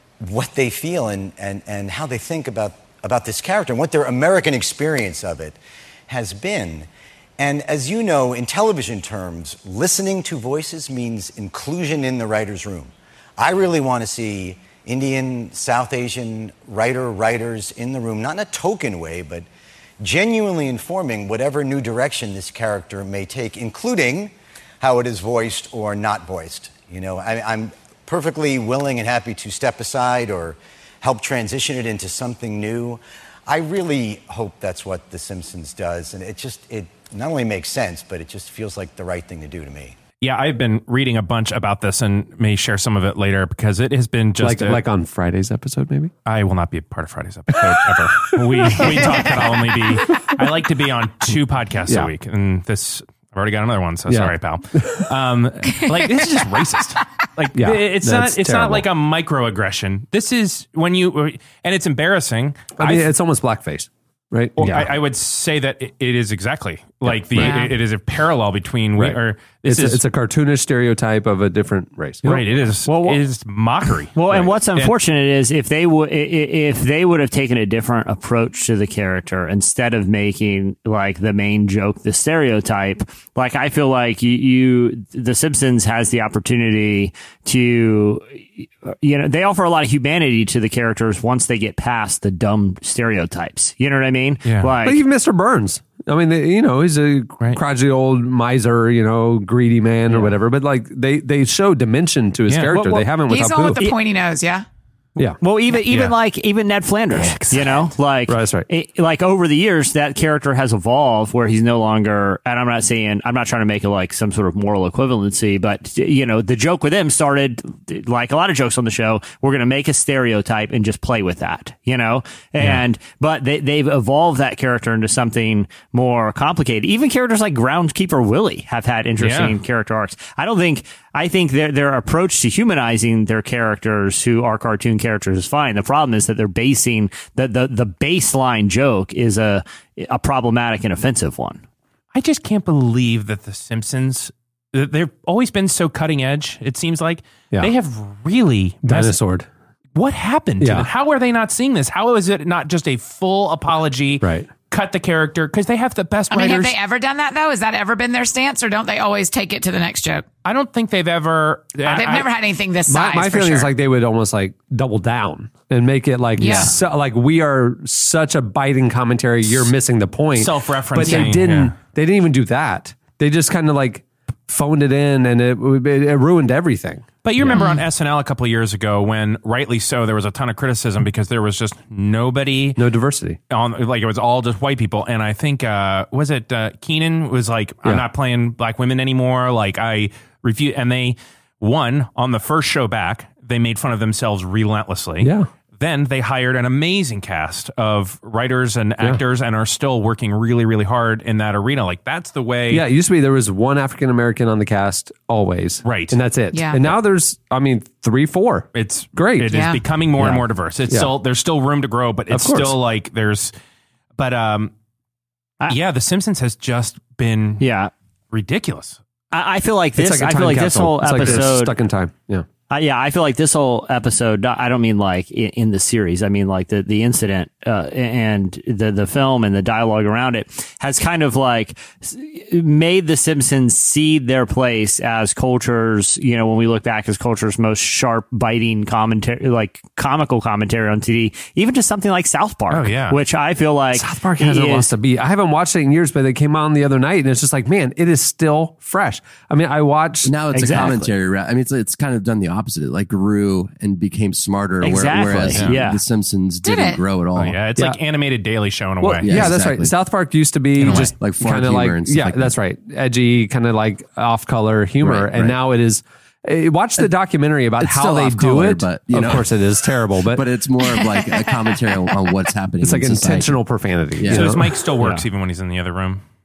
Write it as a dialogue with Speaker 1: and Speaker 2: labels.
Speaker 1: what they feel and, and, and how they think about, about this character and what their American experience of it has been. And as you know, in television terms, listening to voices means inclusion in the writer's room. I really want to see Indian, South Asian writer writers in the room, not in a token way, but genuinely informing whatever new direction this character may take, including how it is voiced or not voiced. You know, I, I'm perfectly willing and happy to step aside or help transition it into something new. I really hope that's what The Simpsons does, and it just it not only makes sense, but it just feels like the right thing to do to me.
Speaker 2: Yeah, I've been reading a bunch about this and may share some of it later because it has been just
Speaker 3: like
Speaker 2: a-
Speaker 3: like on Friday's episode, maybe.
Speaker 2: I will not be a part of Friday's episode ever. we we talk that I'll only be. I like to be on two podcasts
Speaker 3: Yeah.
Speaker 2: a week, and this I've already got another one. So
Speaker 3: Yeah.
Speaker 2: sorry, pal. Um, like this is just racist. Like
Speaker 3: Yeah,
Speaker 2: it's
Speaker 3: that's
Speaker 2: not it's
Speaker 3: terrible.
Speaker 2: not like a microaggression. This is when you and it's embarrassing.
Speaker 3: I mean,
Speaker 2: I-
Speaker 3: it's almost blackface, right?
Speaker 2: well, I, I would say that it, it is exactly like the
Speaker 4: Right.
Speaker 2: it- it is a parallel between we
Speaker 3: Right.
Speaker 2: or this
Speaker 3: it's,
Speaker 2: is
Speaker 3: a, it's a cartoonish stereotype of a different race. You know?
Speaker 2: right. It is
Speaker 5: Well, well-
Speaker 2: it is mockery.
Speaker 5: Well, and
Speaker 2: Right.
Speaker 5: what's unfortunate is if they would if they would have taken a different approach to the character instead of making like the main joke the stereotype. Like I feel like you, you the Simpsons has the opportunity to you know they offer a lot of humanity to the characters once they get past the dumb stereotypes. You know what I mean?
Speaker 2: Yeah.
Speaker 5: Like
Speaker 3: But even Mr. Burns. I mean, they, you know, he's a
Speaker 2: Right.
Speaker 3: crotchety old miser, you know, greedy man or whatever. But like, they they show dimension to his
Speaker 2: Yeah.
Speaker 3: character.
Speaker 2: Well, well,
Speaker 3: they haven't with
Speaker 4: He's the one
Speaker 3: Apu.
Speaker 4: with the pointy nose, yeah?
Speaker 3: yeah.
Speaker 5: Well, even even
Speaker 2: Yeah.
Speaker 5: like even Ned Flanders, you know, like
Speaker 3: Right, that's right.
Speaker 5: it- like over the years, that character has evolved where he's no longer. And I'm not saying I'm not trying to make it like some sort of moral equivalency, but you know, the joke with him started like a lot of jokes on the show. We're going to make a stereotype and just play with that, you know. And but they they've evolved that character into something more complicated. Even characters like Groundkeeper Willie have had interesting
Speaker 2: Yeah.
Speaker 5: character arcs. I don't think I think their their approach to humanizing their characters who are cartoon characters is fine. The problem is that they're basing the the, the baseline joke is a a problematic and offensive one.
Speaker 2: I just can't believe that the Simpsons th- they've always been so cutting edge. It seems like
Speaker 3: Yeah.
Speaker 2: they have really messed-
Speaker 3: Dinosaur.
Speaker 2: What happened to
Speaker 3: Yeah.
Speaker 2: them? How are they not seeing this? How is it not just a full apology?
Speaker 3: Right.
Speaker 2: Cut the character because they have the best
Speaker 4: I mean, have
Speaker 2: writers.
Speaker 4: they ever done that, though? Has that ever been their stance, or don't they always take it to the next joke?
Speaker 2: I don't think they've ever. They've
Speaker 4: They've never had anything this
Speaker 3: My,
Speaker 4: size.
Speaker 3: my
Speaker 4: for
Speaker 3: feeling is
Speaker 4: sure.
Speaker 3: like they would almost like double down and make it like
Speaker 4: Yeah.
Speaker 3: so, like we are such a biting commentary. You're missing the point.
Speaker 2: Self-referencing,
Speaker 3: but they didn't.
Speaker 2: yeah.
Speaker 3: They didn't even do that. They just kind of like phoned it in, and it it, it ruined everything.
Speaker 2: But you remember on SNL a couple of years ago when, rightly so, there was a ton of criticism because there was just nobody
Speaker 3: No diversity.
Speaker 2: on like it was all just white people and i think uh was it uh keenan was like i'm
Speaker 3: Yeah.
Speaker 2: not playing black women anymore like i refuse and they won on the first show back they made fun of themselves relentlessly
Speaker 3: Yeah.
Speaker 2: then they hired an amazing cast of writers and actors and are still working really really hard in that arena like that's the way
Speaker 3: Yeah, it used to be there was one African American on the cast always.
Speaker 2: Right.
Speaker 3: And that's it.
Speaker 4: Yeah.
Speaker 3: And now there's, I mean, three, four.
Speaker 2: it's
Speaker 3: Great.
Speaker 2: It is
Speaker 4: Yeah.
Speaker 2: becoming more and
Speaker 3: Yeah.
Speaker 2: more diverse. It's
Speaker 3: Yeah.
Speaker 2: still there's still room to grow, but it's
Speaker 3: course.
Speaker 2: still like there's, but um,
Speaker 5: I-
Speaker 2: yeah, The Simpsons has just been
Speaker 5: Yeah.
Speaker 2: ridiculous.
Speaker 5: I I feel like this.
Speaker 3: it's like a
Speaker 5: I
Speaker 3: time
Speaker 5: feel like this
Speaker 3: capsule.
Speaker 5: whole
Speaker 3: it's like they're
Speaker 5: episode.
Speaker 3: stuck in time. Yeah.
Speaker 5: Uh, yeah, I feel like this whole episode. not- I don't mean like i- in the series. I mean like the the incident uh, and the the film and the dialogue around it has kind of like s- made the Simpsons see their place as cultures. You know, when we look back as cultures, most sharp, biting commentary, like comical commentary on TV, even to something like South Park.
Speaker 2: Oh, yeah.
Speaker 5: which I feel like
Speaker 3: South Park hasn't
Speaker 5: is-
Speaker 3: lost a beat. I haven't watched it in years, but it came on the other night and it's just like, man, it is still fresh. I mean, I watched.
Speaker 6: Now it's
Speaker 5: Exactly.
Speaker 6: a commentary. ra- I mean, it's it's kind of done the opposite. It like grew and became smarter, where-
Speaker 5: Exactly.
Speaker 6: whereas
Speaker 5: Yeah.
Speaker 6: The Simpsons didn't
Speaker 4: it?
Speaker 6: grow at all.
Speaker 2: Oh, yeah, it's like animated Daily Show in a
Speaker 3: Well,
Speaker 2: way.
Speaker 3: yeah,
Speaker 6: Yeah,
Speaker 3: that's right.
Speaker 6: exactly.
Speaker 3: South Park used to be
Speaker 6: way.
Speaker 3: just
Speaker 6: Like foreign
Speaker 3: kind of
Speaker 6: humor
Speaker 3: like
Speaker 6: and stuff
Speaker 3: yeah,
Speaker 6: like that.
Speaker 3: that's right, edgy, kind of like off-color humor,
Speaker 6: Right,
Speaker 3: and
Speaker 6: right.
Speaker 3: now it is. eh, Watch the documentary about
Speaker 6: it's
Speaker 3: how
Speaker 6: still
Speaker 3: they do
Speaker 6: off-color,
Speaker 3: it.
Speaker 6: but, you
Speaker 3: of
Speaker 6: know.
Speaker 3: course, it is terrible, but,
Speaker 6: But it's more of like a commentary on, on what's happening.
Speaker 3: it's like
Speaker 6: in society.
Speaker 3: intentional profanity.
Speaker 6: Yeah.
Speaker 3: you
Speaker 2: So his
Speaker 3: know?
Speaker 2: mic still works even when he's in the other room.